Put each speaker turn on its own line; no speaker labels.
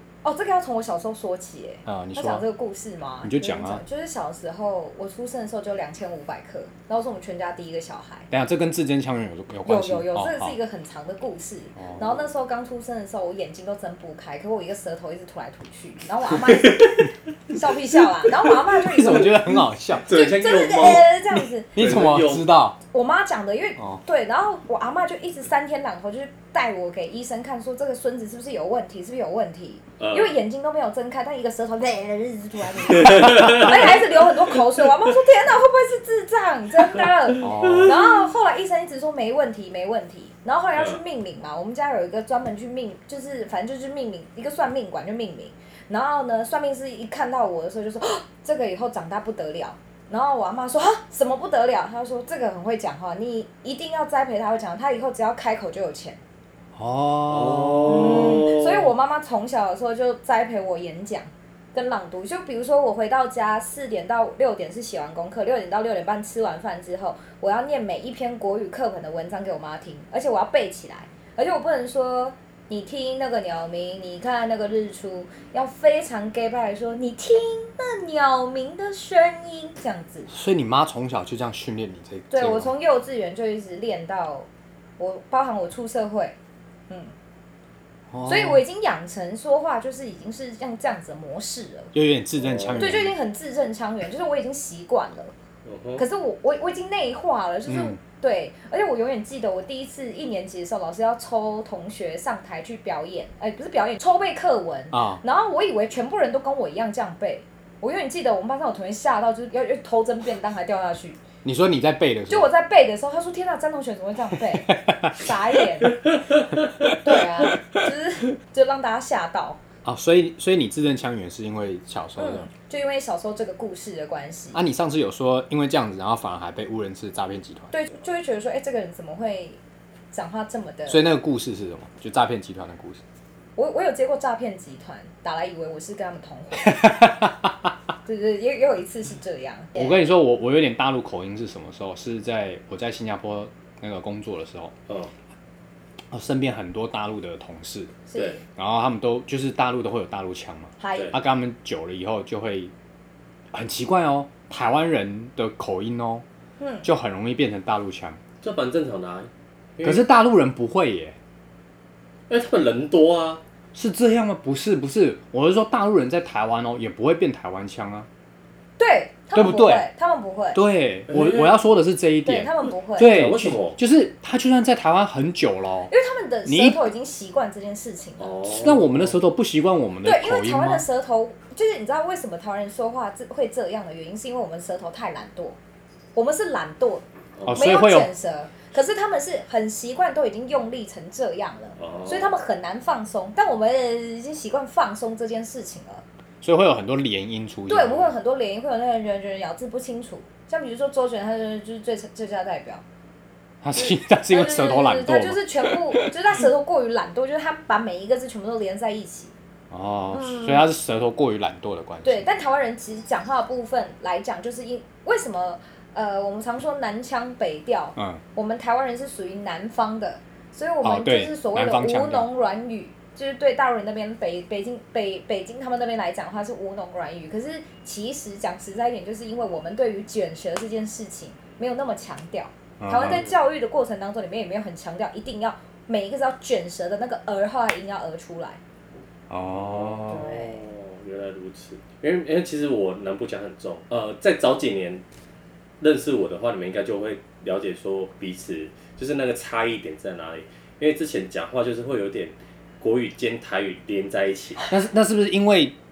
哦，这个要从我小时候说起哎、
啊、你
要
说啊
讲这个故事吗？
你就讲啊
就是小时候我出生的时候就两千五百克，然后是我们全家第一个小孩。
等一下这跟字正腔圆有有
有
关系？
有有，
哦
这是一
个。
个很长的故事。
哦
然后那时候刚出生的时候，我眼睛都睁不开，可我一个舌头一直吐来吐去。然后我阿妈 笑屁笑 啦，然后我阿妈就一
为
直
什么觉得很好笑？
嘴
就
像
真的
幼
是
猫，
呃这样子。
你怎么知道？
我妈讲的，因为、
哦
对，然后我阿妈就一直三天两头就是带我给医生看，说这个孙子是不是有问题，是不是有问题？
呃
因为眼睛都没有睁开，但一个舌 头一直吐来吐去，而且还是流很多口水。我阿妈说：“天哪，会不会是智障？真的？”
哦，
然后后来医生一直说没问题，没问题。然后后来要去命名嘛，我们家有一个专门去命，就是反正就是命名一个算命馆就命名。然后呢，算命师一看到我的时候就说：“哦这个以后长大不得了。”然后我阿妈说：“啊，什么不得了？”她说：“这个很会讲话，你一定要栽培他会讲话，他以后只要开口就有钱。”
哦，
所以我妈妈从小的时候就栽培我演讲跟朗读，就比如说我回到家四点到六点是写完功课，六点到六点半吃完饭之后，我要念每一篇国语课本的文章给我妈听，而且我要背起来，而且我不能说。你听那个鸟鸣，你看那个日出，要非常 gay 拜地说，你听那鸟鸣的声音，这样子。
所以你妈从小就这样训练你这个？这
对
个
我
吗
从幼稚园就一直练到我，包含我出社会，嗯，
哦
所以我已经养成说话就是已经是像这样子的模式了，
有点字正腔圆。
对，就已经很字正腔圆，就是我已经习惯了。
嗯哼
可是我我我已经内化了，就是、
嗯
对，而且我永远记得我第一次一年级的时候，老师要抽同学上台去表演，哎、不是表演，抽背课文，
啊，
然后我以为全部人都跟我一样这样背。我永远记得我们班上有同学吓到，就是要要偷蒸便当还掉下去。
你说你在背的时
就
候
我，在背的时候，他说：“天哪，张同学怎么会这样 背？”傻眼。对啊，就是就让大家吓到。
啊，所以所以你字正腔圆是因为小时候这
嗯
样，，
就因为小时候这个故事的关系，
啊，你上次有说因为这样子，然后反而还被误认是诈骗集团，
对，就会觉得说，哎、这个人怎么会讲话这么的？
所以那个故事是什么？就诈骗集团的故事。
我我有接过诈骗集团打来，以为我是跟他们同伙。 对对，也也有一次是这样。
嗯我跟你说，我我有点大陆口音是什么时候？是在我在新加坡那个工作的时候，
嗯，
我身边很多大陆的同事，
是
然后他们都就是大陆都会有大陆腔嘛，
嗨，
对
啊，跟他们久了以后就会很奇怪哦，台湾人的口音哦，
嗯，
就很容易变成大陆腔。
这蛮正常的啊。因为
可是大陆人不会耶，
因为他们人多啊，
是这样吗？不是，不是，我是说大陆人在台湾哦，也不会变台湾腔啊。
对，他们
对不
会
对？
他们不会，
对我
嗯
我要说的是这一
对
点，
他们不会，
对，
为什么
就是他就算在台湾很久了哦，
因为他们的
你
舌头已经习惯这件事情了。
哦，
那我们的舌头不习惯我们的
对，因
口
为
音
台湾
吗
的？舌头，就是你知道为什么台湾人说话这会这样的原因，是因为我们舌头太懒惰，我们是懒惰，
哦，所
没
以会有
卷舌。可是他们是很习惯，都已经用力成这样了，
哦
所以他们很难放松。但我们呃已经习惯放松这件事情了。
所以会有很多连音出现。
对，我们会有很多联谊，会有那个人人咬字不清楚。像比如说周杰伦，他就是就是最最佳代表，
他是他是因为舌头懒
他
惰
就
嘛。
是全部，就是他舌头过于懒惰，就是他把每一个字全部都连在一起。
哦，
嗯
所以他是舌头过于懒惰的关系。
对，但台湾人其实讲话的部分来讲，就是因为什么？呃，我们常说南腔北调，
嗯，
我们台湾人是属于南方的，所以我
哦
们就
对
是所谓的
南方腔
吴
调
侬软语，就是对大陆人那边北北京北北京他们那边来讲的话是吴侬软语。可是其实讲实在一点，就是因为我们对于卷舌这件事情没有那么强调，
嗯
台湾在教育的过程当中里面也没有很强调一定要每一个字要卷舌的那个儿化音要儿出来。
哦，
对
原来如此。因为因为其实我南部腔很重，呃，在早几年认识我的话，你们应该就会了解说彼此就是那个差异点在哪里。因为之前讲话就是会有点国语兼台语连在一起，
那是那是不是因为